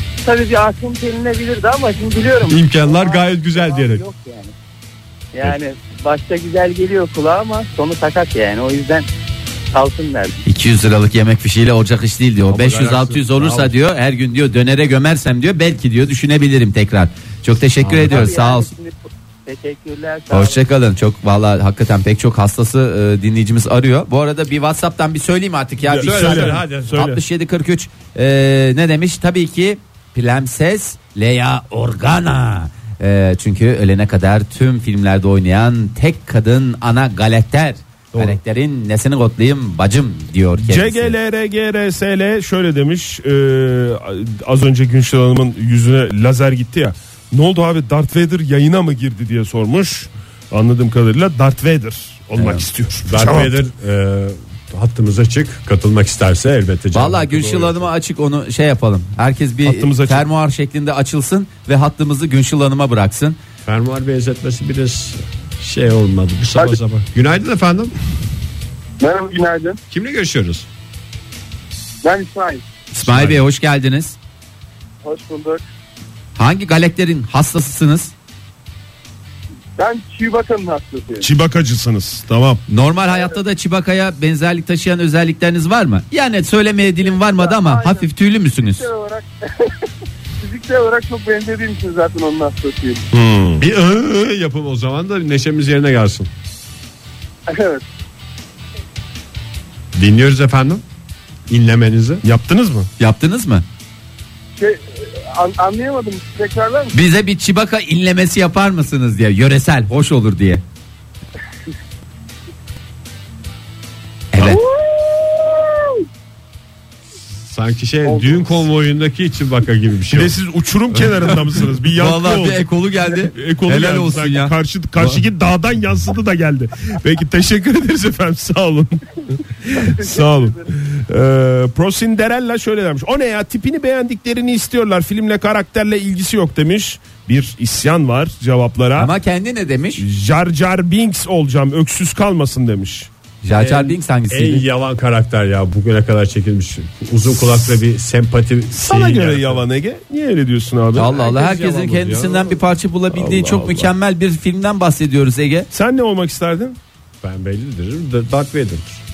tabii bir aklım telinebilirdi ama şimdi biliyorum. İmkanlar gayet güzel Aa, diyerek. Yok yani. Yani başta güzel geliyor kulağa ama sonu sakat yani. O yüzden kalsın derdim. 200 liralık yemek fişiyle olacak iş değil diyor. 500-600 olursa diyor her gün diyor dönere gömersem diyor belki diyor düşünebilirim tekrar. Çok teşekkür ediyoruz. Tabii Sağ yani olsun. şimdi Teşekkürler. sağ olun. Hoşçakalın. Çok valla hakikaten pek çok hastası e, dinleyicimiz arıyor. Bu arada bir Whatsapp'tan bir söyleyeyim artık ya. Bir Söyle, zaten- söyle, hadi, söyle. 6743 e, ne demiş? Tabii ki Plemses Leia Organa. E, çünkü ölene kadar tüm filmlerde oynayan tek kadın ana galakter. Galakterin nesini kotlayayım bacım diyor kendisi. CGLRGRSL şöyle demiş. e, az önce Günşil Hanım'ın yüzüne lazer gitti ya. Ne oldu abi Darth Vader yayına mı girdi diye sormuş. Anladığım kadarıyla Darth Vader olmak istiyor. Darth Cevap. Vader e, hattımıza çık. Katılmak isterse elbette. canlı. Valla Günşil Hanım'a açık onu şey yapalım. Herkes Hattımız bir açık. fermuar şeklinde açılsın ve hattımızı Günşil Hanım'a bıraksın. Fermuar benzetmesi biraz şey olmadı. Bu sabah Hadi. sabah. Günaydın efendim. Merhaba günaydın. Kimle görüşüyoruz? Ben İsmail. İsmail Bey hoş geldiniz. Hoş bulduk. Hangi galakterin hastasısınız? Ben Kübaka'nın hastasıyım. Çibakacısınız tamam. Normal hayatta da Çibaka'ya benzerlik taşıyan özellikleriniz var mı? Yani söylemeye dilim varmadı ama Aynen. hafif tüylü müsünüz? Fiziksel olarak fiziksel olarak çok benzediğim için zaten onun hastasıyım. Bir e, ıı yapın o zaman da neşemiz yerine gelsin. evet. Dinliyoruz efendim. İnlemenizi. Yaptınız mı? Yaptınız mı? Şey, an- anlayamadım. Tekrarlar mısın? Bize bir Çibaka inlemesi yapar mısınız diye. Yöresel, hoş olur diye. Evet. Sanki şey düğün konvoyundaki için baka gibi bir Bir şey. de siz uçurum kenarında mısınız? Bir yankı Vallahi oldu. bir ekolu geldi. Ekolu Helal geldi olsun sanki. ya. Karşı, karşıki dağdan yansıdı da geldi. Peki teşekkür ederiz efendim sağ olun. sağ olun. Ee, Prosinderella şöyle demiş. O ne ya tipini beğendiklerini istiyorlar. Filmle karakterle ilgisi yok demiş. Bir isyan var cevaplara. Ama kendi ne demiş? Jar Jar Binks olacağım öksüz kalmasın demiş. Jar Jar Binks En hangisiydi? yalan karakter ya bugüne kadar çekilmiş. Uzun kulakla bir sempati. Sana şeyi göre yarattı. yavan Ege. Niye öyle diyorsun abi? Allah Allah Herkes herkesin yalan diyor. kendisinden bir parça bulabildiği Allah çok Allah. mükemmel bir filmden bahsediyoruz Ege. Sen ne olmak isterdin? Ben bellidir. Darth Vader'dır.